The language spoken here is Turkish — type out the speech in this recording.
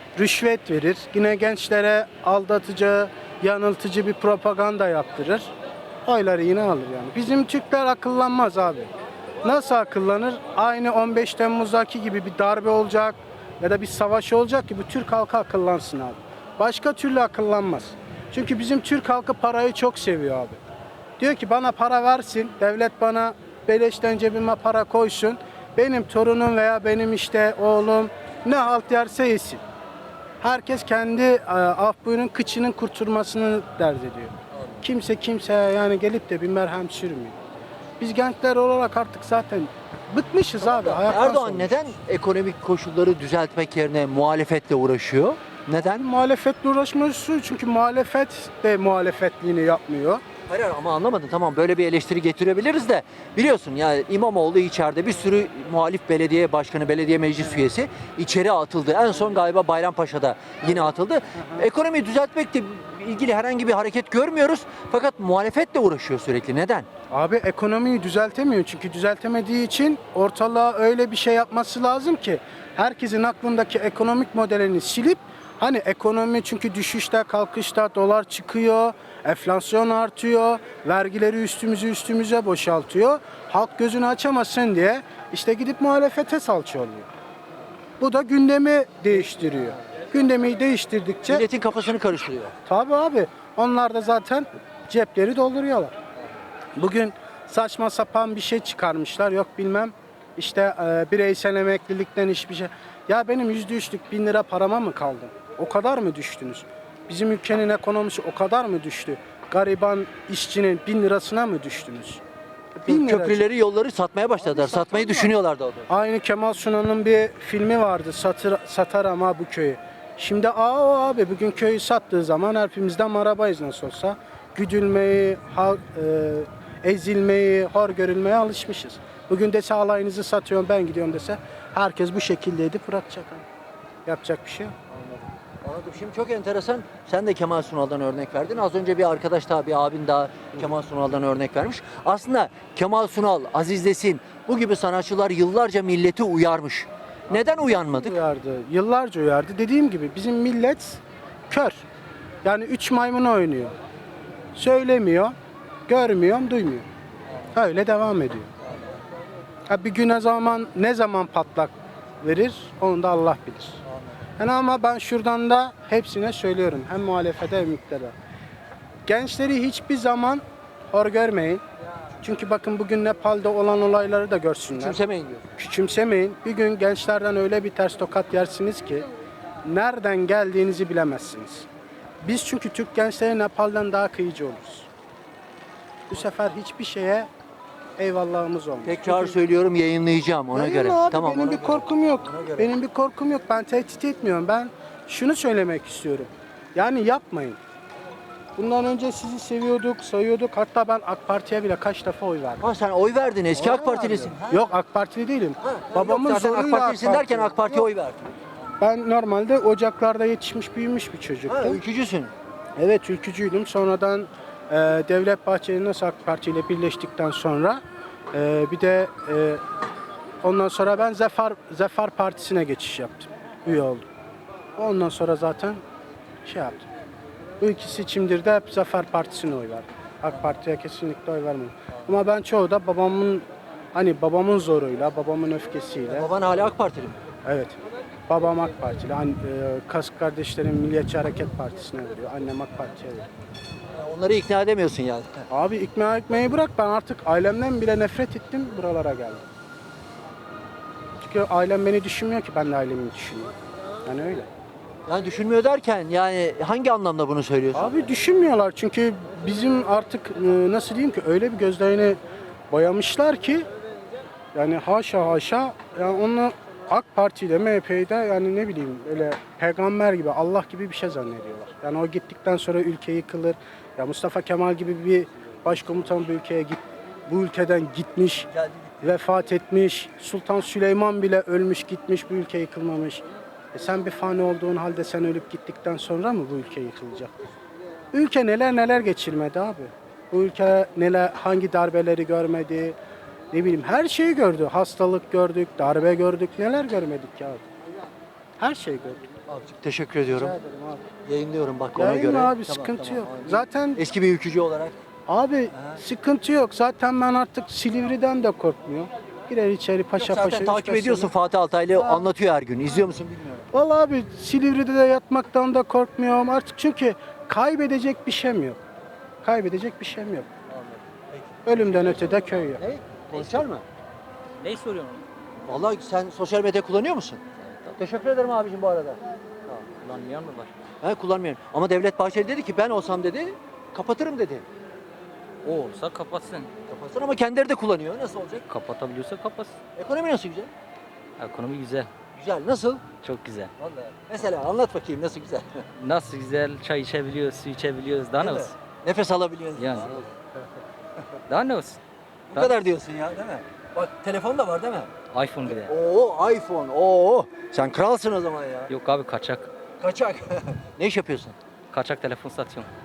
rüşvet verir. Yine gençlere aldatıcı yanıltıcı bir propaganda yaptırır. Oyları yine alır yani. Bizim Türkler akıllanmaz abi. Nasıl akıllanır? Aynı 15 Temmuz'daki gibi bir darbe olacak ya da bir savaş olacak ki bu Türk halkı akıllansın abi. Başka türlü akıllanmaz. Çünkü bizim Türk halkı parayı çok seviyor abi. Diyor ki bana para versin, devlet bana beleşten cebime para koysun. Benim torunum veya benim işte oğlum ne halt yerse yesin. Herkes kendi e, af buyurun kıçının kurtulmasını dert ediyor. Kimse kimseye yani gelip de bir merhem sürmüyor. Biz gençler olarak artık zaten bıkmışız abi. hayattan Erdoğan soğumuşuz. neden ekonomik koşulları düzeltmek yerine muhalefetle uğraşıyor? Neden? Muhalefetle uğraşmıyoruz çünkü muhalefet de muhalefetliğini yapmıyor. Hayır ama anlamadım. Tamam böyle bir eleştiri getirebiliriz de biliyorsun ya İmamoğlu içeride bir sürü muhalif belediye başkanı, belediye meclis üyesi içeri atıldı. En son galiba Bayrampaşa'da yine atıldı. Ekonomiyi düzeltmekle ilgili herhangi bir hareket görmüyoruz. Fakat muhalefetle uğraşıyor sürekli. Neden? Abi ekonomiyi düzeltemiyor çünkü düzeltemediği için ortalığa öyle bir şey yapması lazım ki herkesin aklındaki ekonomik modelini silip hani ekonomi çünkü düşüşte kalkışta dolar çıkıyor, enflasyon artıyor, vergileri üstümüzü üstümüze boşaltıyor. Halk gözünü açamasın diye işte gidip muhalefete salça oluyor. Bu da gündemi değiştiriyor. Gündemi değiştirdikçe Milletin kafasını karıştırıyor. Tabii abi. Onlar da zaten cepleri dolduruyorlar. Bugün saçma sapan bir şey çıkarmışlar. Yok bilmem işte e, bireysel emeklilikten hiçbir şey. Ya benim yüzde üçlük bin lira parama mı kaldı? O kadar mı düştünüz? Bizim ülkenin ekonomisi o kadar mı düştü? Gariban işçinin bin lirasına mı düştünüz? Bin. Köprüleri, yolları satmaya başladılar. Abi Satmayı düşünüyorlardı o da. Aynı Kemal Sunal'ın bir filmi vardı. Satır, satar ama bu köyü. Şimdi aa o abi bugün köyü sattığı zaman hepimizden arabayız nasıl olsa. Güdülmeyi, ha, e, ezilmeyi, hor görülmeye alışmışız. Bugün dese alayınızı satıyorum ben gidiyorum dese herkes bu şekilde edip bırakacak. Yapacak bir şey yok. Anladım. Şimdi çok enteresan. Sen de Kemal Sunal'dan örnek verdin. Az önce bir arkadaş daha, bir abin daha Kemal Sunal'dan örnek vermiş. Aslında Kemal Sunal, Aziz Nesin bu gibi sanatçılar yıllarca milleti uyarmış. Neden uyanmadık? Uyardı. Yıllarca uyardı. Dediğim gibi bizim millet kör. Yani üç maymun oynuyor. Söylemiyor, görmüyor, duymuyor. Öyle devam ediyor. Ha bir güne zaman ne zaman patlak verir onu da Allah bilir. Yani ama ben şuradan da hepsine söylüyorum. Hem muhalefete hem iktidara. Gençleri hiçbir zaman hor görmeyin. Çünkü bakın bugün Nepal'de olan olayları da görsünler Küçümsemeyin diyor. küçümsemeyin. Bir gün gençlerden öyle bir ters tokat yersiniz ki nereden geldiğinizi bilemezsiniz. Biz çünkü Türk gençleri Nepal'den daha kıyıcı oluruz. Bu sefer hiçbir şeye eyvallahımız olmaz. Tekrar söylüyorum yayınlayacağım ona Hayır göre. abi, tamam. benim ona bir göre. korkum yok. Ona göre. Benim bir korkum yok. Ben tehdit etmiyorum. Ben şunu söylemek istiyorum. Yani yapmayın. Bundan önce sizi seviyorduk, sayıyorduk. Hatta ben AK Parti'ye bile kaç defa oy verdim. Ha sen oy verdin eski AK Partilisin. Yok AK Partili değilim. Ha, Babamın yok, zaten AK zoruyla Partilisin AK derken Parti. AK Parti'ye oy verdin. Ben normalde ocaklarda yetişmiş büyümüş bir Ha, çocuktum. ülkücüsün. Evet ülkücüydüm. Sonradan e, Devlet Bahçeli nasıl AK Parti ile birleştikten sonra e, bir de e, ondan sonra ben Zafer Zafer Partisi'ne geçiş yaptım. Üye oldum. Ondan sonra zaten şey yaptım. Bu iki seçimdir de hep Zafer Partisi'ne oy verdim. AK Parti'ye kesinlikle oy vermedim. Ama ben çoğu da babamın hani babamın zoruyla, babamın öfkesiyle. Baban hala AK Partili mi? Evet. Babam AK Partili. An, e, kas kardeşlerim Milliyetçi Hareket Partisi'ne veriyor. Annem AK Parti'ye veriyor. Onları ikna edemiyorsun yani. Abi ikna etmeyi bırak ben artık ailemden bile nefret ettim buralara geldim. Çünkü ailem beni düşünmüyor ki ben de ailemi düşünüyorum. Yani öyle. Yani düşünmüyor derken yani hangi anlamda bunu söylüyorsun? Abi düşünmüyorlar çünkü bizim artık e, nasıl diyeyim ki öyle bir gözlerini boyamışlar ki yani haşa haşa yani onu AK Parti ile MHP'yi de yani ne bileyim öyle peygamber gibi Allah gibi bir şey zannediyorlar. Yani o gittikten sonra ülke yıkılır. Ya Mustafa Kemal gibi bir başkomutan bu ülkeye git bu ülkeden gitmiş, vefat etmiş. Sultan Süleyman bile ölmüş gitmiş bu ülke yıkılmamış. E sen bir fani olduğun halde sen ölüp gittikten sonra mı bu ülke yıkılacak? Ülke neler neler geçirmedi abi. Bu ülke neler hangi darbeleri görmedi. Ne bileyim her şeyi gördü. Hastalık gördük, darbe gördük. Neler görmedik ya abi. Her şeyi gördük. Abicim teşekkür ediyorum. Rica ederim abi. Yayınlıyorum bak ona Yayınla göre. abi Tamam, sıkıntı tamam. yok. Zaten Eski bir ülkücü olarak. abi sıkıntı yok. Zaten ben artık Silivri'den de korkmuyorum. Girer içeri paşa Zaten paşa. takip üç beş ediyorsun sene. Fatih Altaylı anlatıyor her gün. İzliyor musun bilmiyorum. Vallahi abi Silivri'de de yatmaktan da korkmuyorum artık çünkü kaybedecek bir şeyim yok. Kaybedecek bir şeyim yok. Ölümden ötede köy yok. Ne? Konuşar mı? Ne soruyorsun? Vallahi sen sosyal medya kullanıyor musun? Teşekkür ederim abicim bu arada. Kullanmayan mı var? He kullanmıyorum. Ama Devlet Bahçeli dedi ki ben olsam dedi kapatırım dedi. O olsa kapatsın. Kapatsın ama kendileri de kullanıyor. Nasıl olacak? Kapatabiliyorsa kapatsın. Ekonomi nasıl güzel? Ekonomi güzel. Güzel. Nasıl? Çok güzel. Vallahi. Mesela anlat bakayım nasıl güzel. Nasıl güzel çay içebiliyoruz, su içebiliyoruz. Daha ne mi? olsun? Nefes alabiliyorsun. Yani. Daha ne olsun? Bu kadar diyorsun ya değil mi? Bak telefon da var değil mi? iPhone bir de. Oo iPhone. Oo. Sen kralsın o zaman ya. Yok abi kaçak. Kaçak. ne iş yapıyorsun? Kaçak telefon satıyorum.